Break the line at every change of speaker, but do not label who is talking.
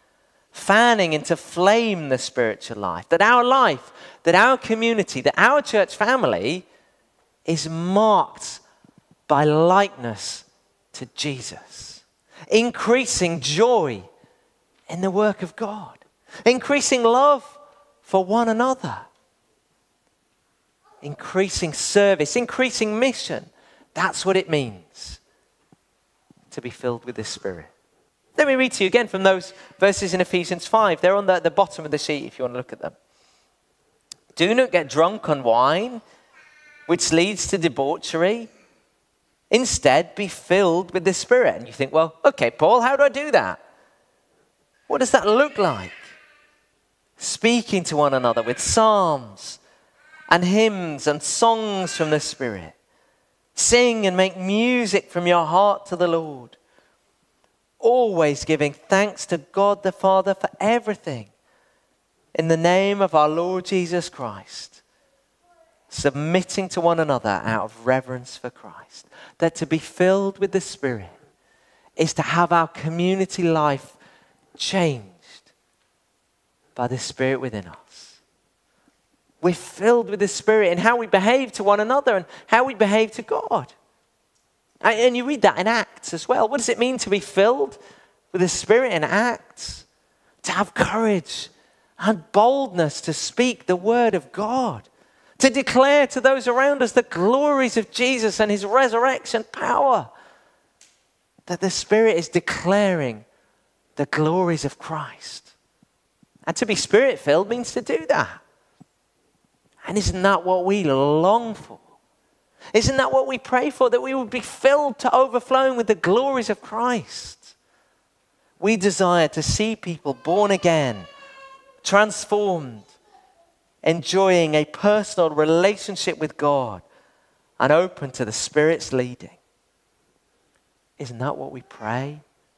fanning into flame the spiritual life. That our life, that our community, that our church family is marked by likeness to Jesus, increasing joy in the work of God, increasing love for one another, increasing service, increasing mission that's what it means to be filled with the Spirit. Let me read to you again from those verses in Ephesians 5. They're on the, the bottom of the sheet if you want to look at them. Do not get drunk on wine, which leads to debauchery. Instead, be filled with the Spirit. And you think, well, okay, Paul, how do I do that? What does that look like? Speaking to one another with psalms and hymns and songs from the Spirit Sing and make music from your heart to the Lord. Always giving thanks to God the Father for everything. In the name of our Lord Jesus Christ. Submitting to one another out of reverence for Christ. That to be filled with the Spirit is to have our community life changed by the Spirit within us. We're filled with the Spirit and how we behave to one another and how we behave to God. And you read that in Acts as well. What does it mean to be filled with the Spirit in Acts? To have courage and boldness to speak the word of God, to declare to those around us the glories of Jesus and his resurrection power. That the Spirit is declaring the glories of Christ. And to be spirit filled means to do that. And isn't that what we long for? Isn't that what we pray for? That we would be filled to overflowing with the glories of Christ. We desire to see people born again, transformed, enjoying a personal relationship with God, and open to the Spirit's leading. Isn't that what we pray?